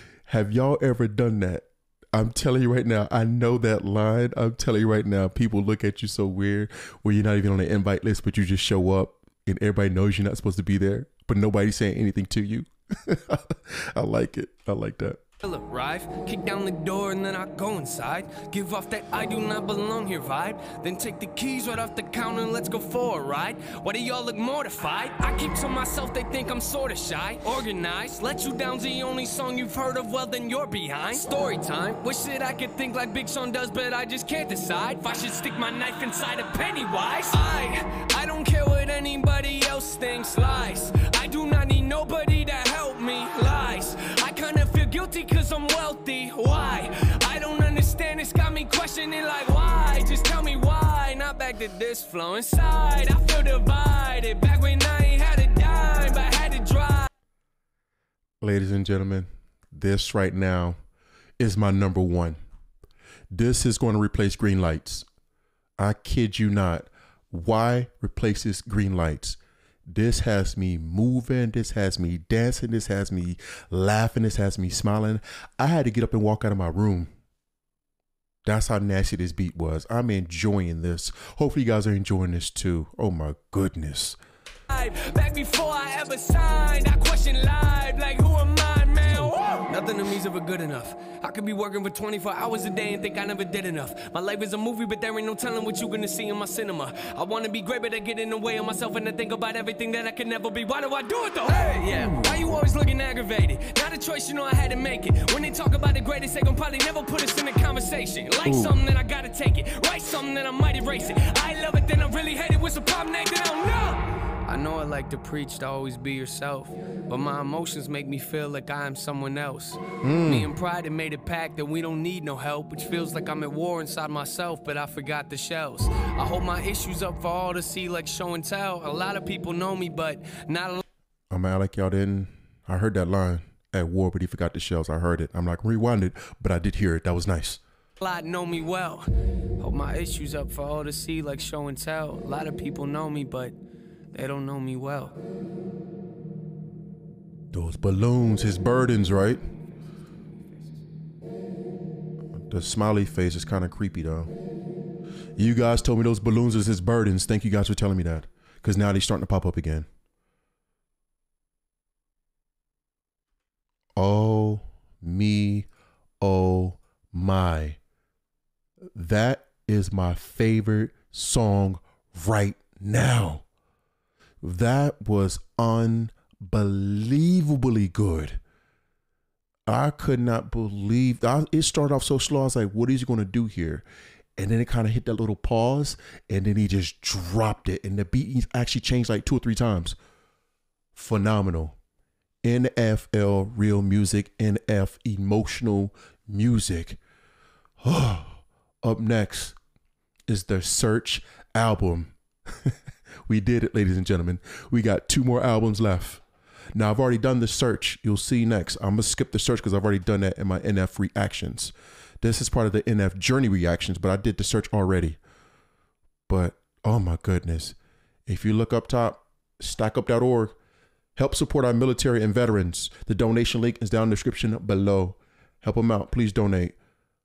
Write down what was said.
Have y'all ever done that? I'm telling you right now, I know that line. I'm telling you right now, people look at you so weird where you're not even on the invite list, but you just show up and everybody knows you're not supposed to be there, but nobody's saying anything to you. I like it. I like that. Arrive, kick down the door and then I go inside. Give off that I do not belong here vibe. Then take the keys right off the counter and let's go for a ride. Why do y'all look mortified? I keep to myself, they think I'm sorta shy. Organized, let you down's the only song you've heard of, well then you're behind. Story time, wish that I could think like Big Sean does, but I just can't decide. If I should stick my knife inside a Pennywise. I, I don't care what anybody else thinks, lies. I do not need nobody this flow inside. I feel divided. Back when I ain't had a dime, but had to drive. Ladies and gentlemen, this right now is my number one. This is going to replace green lights. I kid you not. Why replaces green lights? This has me moving. This has me dancing. This has me laughing. This has me smiling. I had to get up and walk out of my room. That's how nasty this beat was. I'm enjoying this. Hopefully, you guys are enjoying this too. Oh my goodness. Back before I ever signed, I question live like who am I, man? Nothing to me's ever good enough. I could be working for 24 hours a day and think I never did enough. My life is a movie, but there ain't no telling what you gonna see in my cinema. I wanna be great, but I get in the way of myself and I think about everything that I can never be. Why do I do it though? Hey, yeah. Why you always looking aggravated? Not a choice, you know I had to make it. When they talk about the greatest, they gon' probably never put us in a conversation. Like Ooh. something that I gotta take it. Write something that I might erase it. I love it, then I really hate it. What's the problem, Nathan? I don't know. I know I like to preach to always be yourself, but my emotions make me feel like I am someone else. Hmm. Me and pride have made a pact that we don't need no help, which feels like I'm at war inside myself, but I forgot the shells. I hold my issues up for all to see, like show and tell. A lot of people know me, but not a oh, I'm mad like y'all didn't. I heard that line at war, but he forgot the shells. I heard it. I'm like rewind it, but I did hear it. That was nice. lot know me well. Hold my issues up for all to see, like show and tell. A lot of people know me, but they don't know me well. Those balloons, his burdens, right? The smiley face is kind of creepy though. You guys told me those balloons is his burdens. Thank you guys for telling me that. Because now they're starting to pop up again. Oh me, oh my. That is my favorite song right now. That was unbelievably good. I could not believe I, it started off so slow. I was like, what is he going to do here? And then it kind of hit that little pause, and then he just dropped it. And the beat actually changed like two or three times. Phenomenal. NF real music, NF emotional music. Up next is the Search album. we did it, ladies and gentlemen. We got two more albums left. Now, I've already done the search. You'll see next. I'm to skip the search because I've already done that in my NF reactions. This is part of the NF journey reactions, but I did the search already. But oh my goodness. If you look up top, stackup.org, help support our military and veterans. The donation link is down in the description below. Help them out. Please donate.